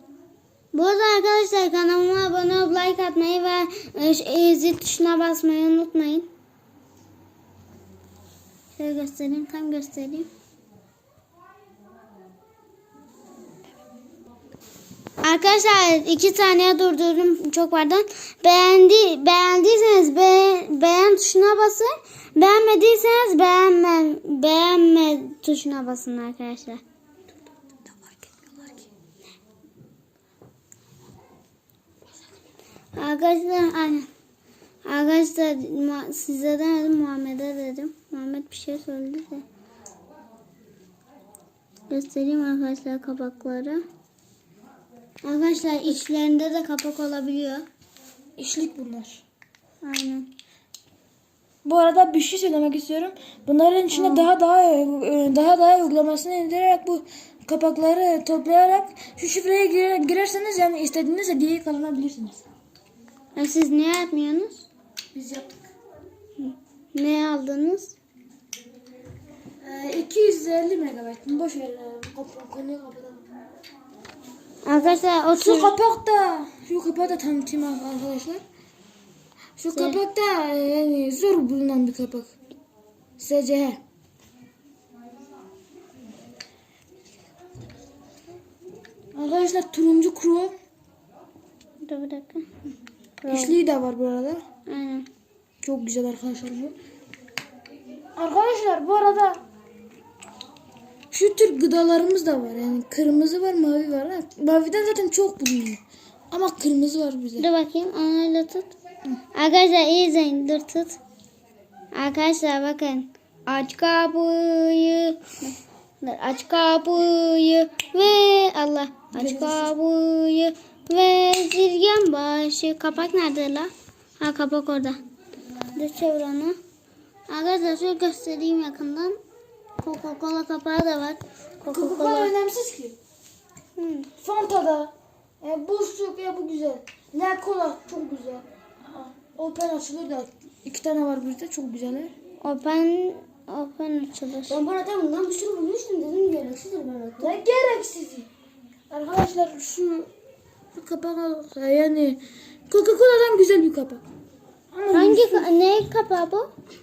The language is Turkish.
Bu arada arkadaşlar kanalıma abone olup like atmayı ve e, e, zil tuşuna basmayı unutmayın. Şöyle göstereyim. Tam göstereyim. Arkadaşlar iki saniye durdurdum çok pardon. Beğendi, beğendiyseniz be, beğen tuşuna basın. Beğenmediyseniz beğenme, beğenme tuşuna basın arkadaşlar. Arkadaşlar aynen. Arkadaşlar size demedim Muhammed'e dedim. Muhammed bir şey söyledi de. Göstereyim arkadaşlar kapakları. Arkadaşlar içlerinde de kapak olabiliyor. İşlik bunlar. Aynen. Bu arada bir şey söylemek istiyorum. Bunların içine daha daha e, daha daha uygulamasını indirerek bu kapakları toplayarak şu şifreye gire- girerseniz yani istediğiniz hediyeyi kazanabilirsiniz. Ya siz ne yapmıyorsunuz? Biz yaptık. Ne aldınız? Ee, 250 megabayt. Boş ver. e, Konuyu kapatalım. Arkadaşlar Şu otur. kapak da şu kapağı da tanıtayım arkadaşlar. Şu kapak da e, yani zor bulunan bir kapak. SCH. Arkadaşlar turuncu krom Dur bir dakika. işliği de var bu arada. Aynen. Çok güzel arkadaşlar bu. Arkadaşlar bu arada şu tür gıdalarımız da var. Yani kırmızı var, mavi var. Ha, Maviden zaten çok bulunuyor. Ama kırmızı var bize. Dur bakayım. Onu öyle tut. Arkadaşlar iyi izleyin. Dur tut. Arkadaşlar bakın. Aç kapıyı. Dur, aç kapıyı ve Allah aç kapıyı ve zirgen başı. Kapak nerede la? Ha kapak orada. Dur çevir onu. Arkadaşlar şöyle göstereyim yakından. Coca-Cola kapağı da var. Coca-Cola Coca-Cola. önemsiz ki. Hı. Fanta'da. E, bu su ya bu güzel. La Cola çok güzel. Open açılır da iki tane var bizde çok güzeller. Open open açılır. Ben bana da bundan bir sürü bulmuştum dedim gereksizdir ben attım. Ne gereksiz. Arkadaşlar şu, şu kapak yani Coca-Cola'dan güzel bir kapak. Hangi ne kapağı bu?